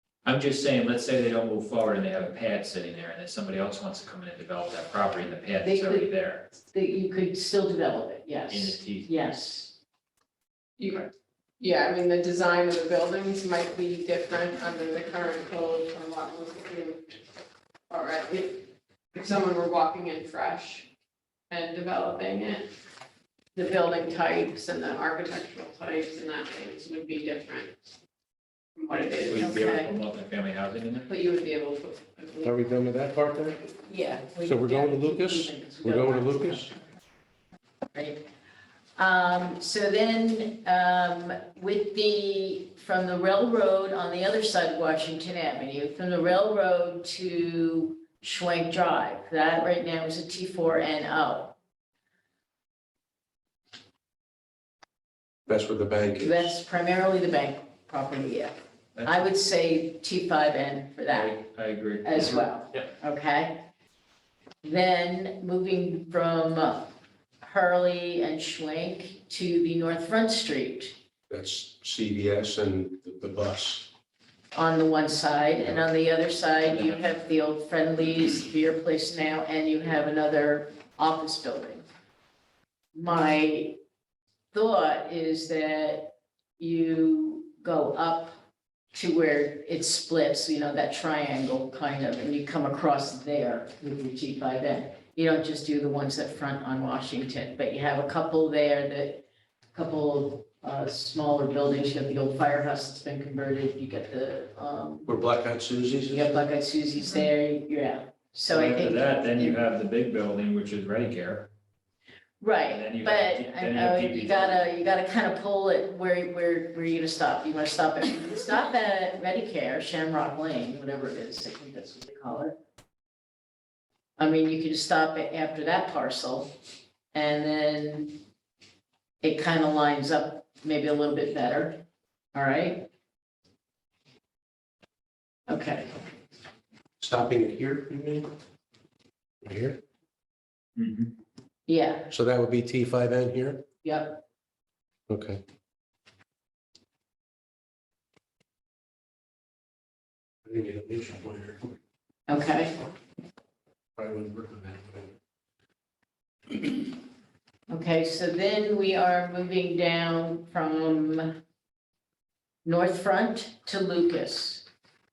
I'm just saying, let's say they don't move forward and they have a pad sitting there and then somebody else wants to come in and develop that property and the pad They is already could- there That you could still develop it, in the yes, T. yes. You, yeah, I mean, the design of the buildings might be different under the current code from what was approved. All right, if, if someone were walking in fresh and developing it, the building types and the architectural types and that things would be different from what it Would is, you be able to Okay. put multifamily housing in there? but you would be able to. Are we done with that part there? Yeah. So we're going to Lucas? We're going to Lucas? Right. Um, so then, um, with the, from the railroad on the other side of Washington Avenue, from the railroad to Schwank Drive, that right now is a T four N O. That's where the bank is. That's primarily the bank property, yeah. That's- I would say T five N for that. I I agree. as well. Yeah. Okay? Then moving from Hurley and Schwank to the North Front Street That's CVS and the- the bus. on the one side, and on the other side, you have the old Friendlies beer place now, and you have another office building. My thought is that you go up to where it splits, you know, that triangle kind of, and you come across there with your G five N. You don't just do the ones that front on Washington, but you have a couple there that, a couple uh, smaller buildings, you have the old firehouse that's been converted, you get the, um, Where Black Eyed Susie's you is? have Black Eyed Susie's there, yeah. So I After think, that, then you have the big building, which is Ready Care. And then right, you but have- I then you have know TV. you gotta, you gotta kind of pull it where, where, where you gonna stop, you wanna stop at, stop at Medicare, Shamrock Lane, whatever it is, I think that's what they call it. I mean, you can stop it after that parcel, and then it kind of lines up maybe a little bit better, all right? Okay. Stopping it here, you mean? Right Here? Yeah, So that would be T five N here? yep. Okay. I think it'll be somewhere. Okay, Probably wouldn't work on that, but- okay, so then we are moving down from North Front to Lucas.